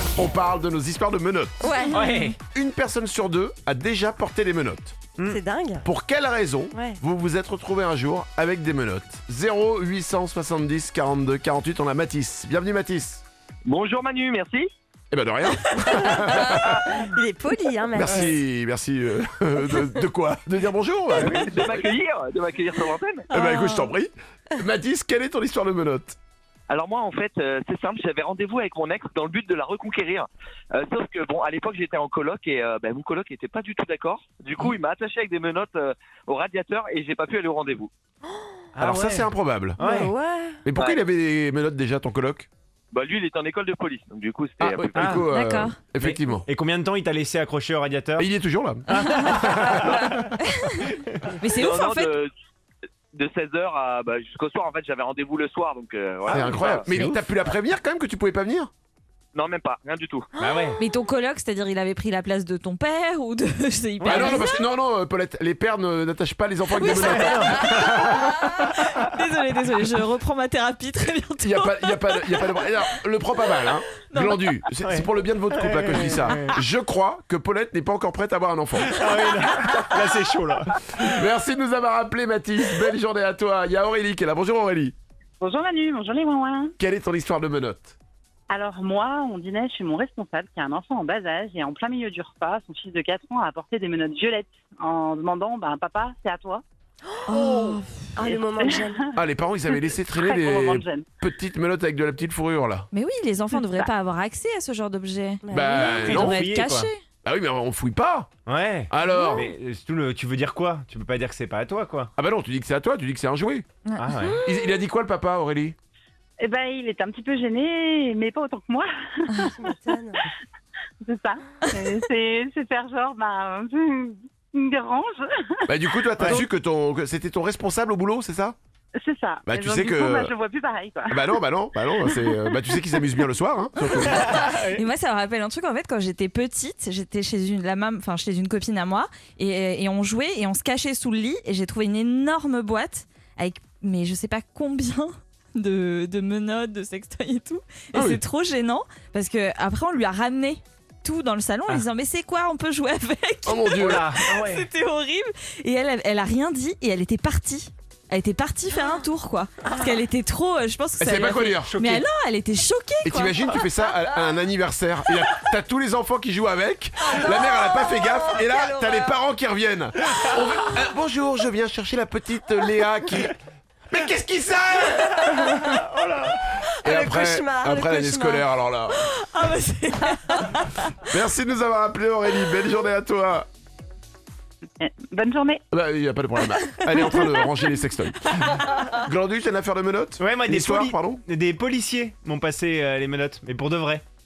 On parle de nos histoires de menottes. Ouais, Ouais. Une personne sur deux a déjà porté des menottes. c'est dingue. Pour quelle raison Ouais. vous vous êtes retrouvé un jour avec des menottes 0 870 42 48, on a Matisse. Bienvenue Matisse. Bonjour Manu, merci. Eh ben de rien. Il est poli, hein, Max. Merci, merci. euh, de, de quoi De dire bonjour ouais. De m'accueillir, de m'accueillir sur l'antenne. Eh ben écoute, je t'en prie. Matisse, quelle est ton histoire de menottes Alors moi en fait euh, c'est simple, j'avais rendez-vous avec mon ex dans le but de la reconquérir. Euh, sauf que bon à l'époque j'étais en coloc et euh, bah, mon coloc était pas du tout d'accord. Du coup il m'a attaché avec des menottes euh, au radiateur et j'ai pas pu aller au rendez-vous. Ah Alors ça c'est improbable. Bah Ouais. ouais. Mais pourquoi Ouais. il avait des menottes déjà ton coloc Bah lui il est en école de police donc du coup Ah, c'était un ouais, peu- du coup, euh, d'accord. Effectivement. Et combien de temps il t'a laissé accroché au radiateur Et il est toujours là. Mais c'est Non, ouf non, en fait. de, 16h à bah, jusqu'au soir en fait j'avais rendez-vous le soir donc euh, voilà. c'est incroyable. Bah, Mais t'as pu la prévenir quand même que tu pouvais pas venir non même pas, rien du tout. Bah ouais. Mais ton coloc, c'est-à-dire il avait pris la place de ton père ou de. C'est hyper. Ah non, non, parce que non, non, euh, Paulette, les pères ne- n'attachent pas les enfants avec des menottes. Désolé, désolé, je reprends ma thérapie très bientôt. Il n'y a, pas- il y a pas de. il y a pas de- Et alors, le prend pas mal, hein. Non. Glandu. ah, C'est c'est pour le bien de votre couple là, que je dis ça. Je crois que Paulette n'est pas encore prête à avoir un enfant. Ah ouais, là, là, c'est chaud là. Merci de nous avoir appelé, Mathis. Belle journée à toi. Il y a Aurélie qui est là. Bonjour Aurélie. Bonjour Manu, bonjour les ouin Quelle est ton histoire de menottes Alors moi, on dînait chez mon responsable qui a un enfant en bas âge et en plein milieu du repas, son fils de 4 ans a apporté des menottes violettes en demandant ben papa, c'est à toi. Oh. Oh, le moment que j'aime. Ah, les parents, ils avaient laissé traîner Très gros moment de les gêne. petites menottes avec de la petite fourrure là. Mais oui, les enfants ne devraient pas avoir accès à ce genre d'objet. Bah, Ils non. devraient être fouiller, quoi. cachés. Ah oui, mais on fouille pas. Ouais. Alors. Mais euh, c'est tout le, tu veux dire quoi Tu peux pas dire que c'est pas à toi quoi. Ah bah non, tu dis que c'est à toi, tu dis que c'est un jouet. Ah ouais. Il, il a dit quoi le papa, Aurélie Eh ben il était un petit peu gêné, mais pas autant que moi, Tu m'étonnes. c'est ça. Euh, c'est c'est faire genre ben hum, il me dérange, Bah du coup, toi, t'as su que ton, que c'était ton responsable au boulot, c'est ça c'est ça. Bah, Et tu donc, sais du que- coup, ben, je le vois plus pareil quoi. Ah Bah non, bah non, bah non, c'est, euh, bah tu sais qu'ils s'amusent bien le soir, hein, surtout. Ah, Et moi, ça me rappelle un truc. En fait, quand j'étais petite, j'étais chez une la mam, enfin chez une copine à moi, et, et on jouait et on se cachait sous le lit. Et j'ai trouvé une énorme boîte avec, mais je sais pas combien. De, de menottes, de sextoys et tout. Et Ah oui. c'est trop gênant parce que après on lui a ramené tout dans le salon en Ah. lui disant Mais c'est quoi On peut jouer avec Oh mon dieu, Voilà. Ah ouais. C'était horrible. Et elle, elle a rien dit et elle était partie. Elle était partie Ah. faire un tour quoi. Parce qu'elle était trop. euh, Je pense que elle ça. savait lui pas a quoi fait- dire. Mais alors, elle était choquée Et quoi. t'imagines, tu fais ça à, à un anniversaire. Et là, T'as tous les enfants qui jouent avec, Oh la mère elle a pas fait gaffe, et là Quelle t'as les horreur. parents qui reviennent. On veut- euh, bonjour, je viens chercher la petite Léa qui. Mais qu'est-ce qui ça Oh Et Le après, cauchemar, le après l'année cauchemar. scolaire, alors là. Ah, bah, c'est- Merci de nous avoir appelé Aurélie, belle journée à toi. Eh, Bonne journée. Bah, il y a pas de problème. Elle est en train de ranger les sextoys. Glandu, t'as une affaire de menottes Ouais, moi Une des, histoire, poli- pardon des policiers m'ont passé euh, les menottes, mais pour de vrai.